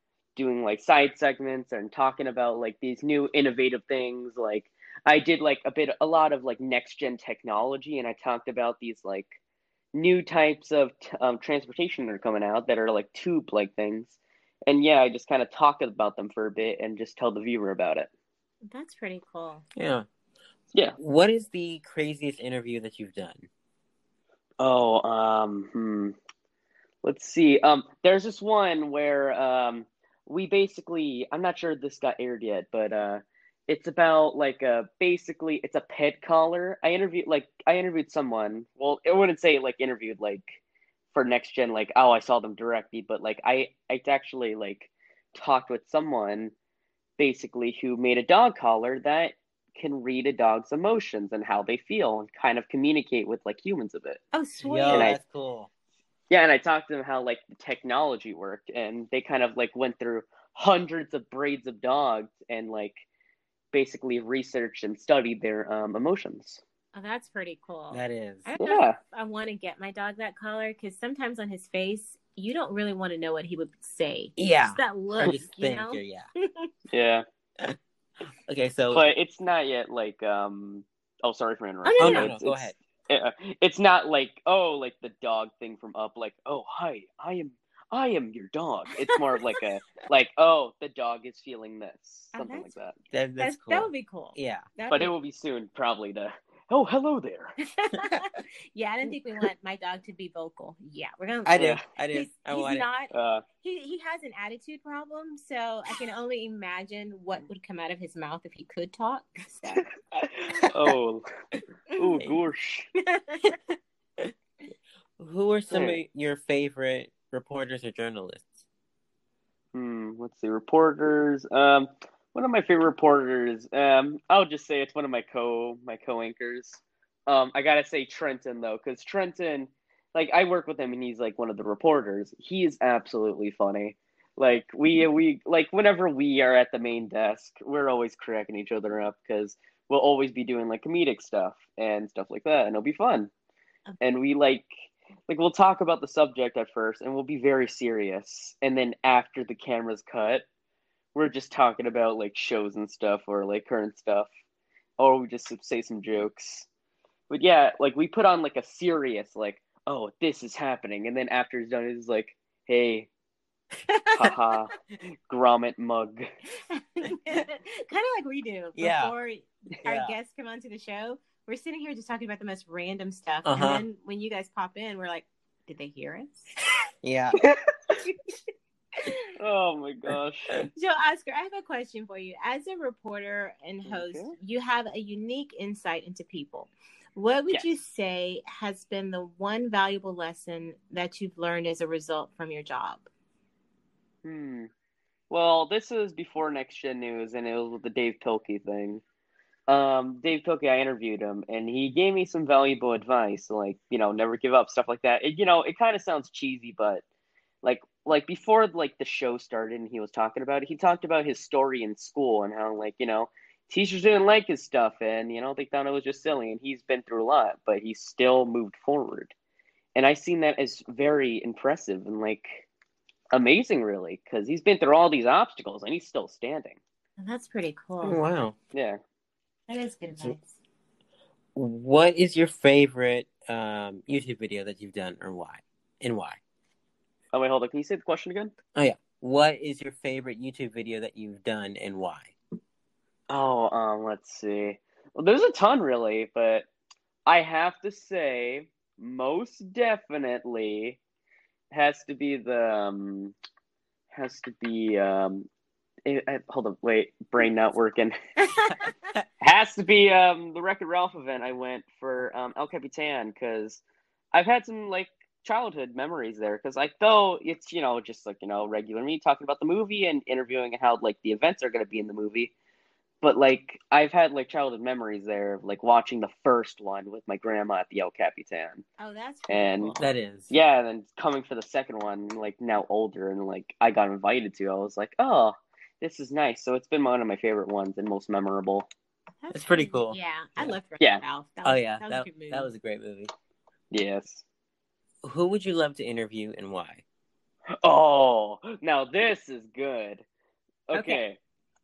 doing like side segments and talking about like these new innovative things like i did like a bit a lot of like next gen technology and i talked about these like new types of t- um, transportation that are coming out that are like tube like things and yeah i just kind of talk about them for a bit and just tell the viewer about it That's pretty cool. Yeah. Yeah. What is the craziest interview that you've done? Oh, um, hmm. Let's see. Um, there's this one where um, we basically, I'm not sure if this got aired yet, but uh, it's about like a basically it's a pet collar. I interviewed like I interviewed someone. Well, I wouldn't say like interviewed like for next gen like oh I saw them directly, but like I I actually like talked with someone basically who made a dog collar that can read a dog's emotions and how they feel and kind of communicate with like humans a bit. Oh, sweet. Yo, And I- that's cool. Yeah, and I talked to them how like the technology worked, and they kind of like went through hundreds of braids of dogs and like basically researched and studied their um, emotions. Oh, that's pretty cool. That is. I don't know Yeah, if I want to get my dog that collar because sometimes on his face, you don't really want to know what he would say. Yeah. Just that I look, just you think, know? yeah. yeah, Okay, so but it's not yet like um. Oh, sorry for interrupting. Oh, oh no, no, It's- no, go it's- ahead. uh, It's not like oh, like the dog thing from Up. Like oh, hi, I am, I am your dog. It's more of like a like oh, the dog is feeling this, Oh, something that's like that. That, that's That's- cool. That would be cool. yeah. That'd But be- it will be soon, probably. To oh, hello there. yeah, I didn't think we want my dog to be vocal. Yeah, we're gonna. I do. Yeah. I do. He's, I he's want it. not. Uh, He he has an attitude problem, so I can only imagine what would come out of his mouth if he could talk. So. oh, oh Hey. gosh. Who are some of your favorite reporters or journalists? Hmm, let's see, reporters. Um, one of my favorite reporters. Um, I'll just say it's one of my co my co-anchors. Um, I gotta say Trenton though, because Trenton, like I work with him and he's like one of the reporters. He is absolutely funny. Like we we like whenever we are at the main desk, we're always cracking each other up because we'll always be doing like comedic stuff and stuff like that, and it'll be fun. And we like like we'll talk about the subject at first and we'll be very serious and then after the camera's cut we're just talking about like shows and stuff or like current stuff or we just say some jokes but yeah like we put on like a serious like oh this is happening and then after it's done it's like hey haha grommet mug kind of like we do Yeah. before our Yeah. guests come onto the show. We're sitting here just talking about the most random stuff, Uh-huh. and then when you guys pop in, we're like, "Did they hear us?" Yeah. oh my gosh So, Oscar, I have a question for you. As a reporter and Mm-hmm. host, Okay. you have a unique insight into people. What would Yes. you say has been the one valuable lesson that you've learned as a result from your job? Hmm. Well, this is before Next Gen News, and it was with the Dave Pilkey thing. Um, Dave Pilkey, I interviewed him, and he gave me some valuable advice, like you know, never give up, stuff like that. It, you know, it kind of sounds cheesy, but like like before like the show started, and he was talking about it. He talked about his story in school and how like you know teachers didn't like his stuff, and you know they thought it was just silly. And he's been through a lot, but he still moved forward, and I seen that as very impressive and like amazing, really, because he's been through all these obstacles and he's still standing. That's pretty cool. Wow. Yeah. That is good advice. What is your favorite um, YouTube video that you've done, or why, and why? Oh wait, hold on. Can you say the question again? What is your favorite YouTube video that you've done, and why? Oh, um, let's see. Well, there's a ton, really, but I have to say, most definitely has to be the um, has to be um. It, I, hold on, wait, brain not working. has to be um the Wreck-It Ralph event I went for um El Capitan because I've had some like childhood memories there because like though it's you know just like you know regular me talking about the movie and interviewing how like the events are going to be in the movie but like I've had like childhood memories there of like watching the first one with my grandma at the El Capitan oh, that's pretty and cool. That is. yeah, and then coming for the second one, like now older and like I got invited to, I was like, oh, this is nice. So it's been one of my favorite ones and most memorable. It's pretty cool. Yeah, I Yeah. loved Wreck-It Yeah. Ralph. That Oh was- yeah, that was a that good movie. that was a great movie. Yes. Who would you love to interview, and why? Oh, now this is good. Okay. Okay.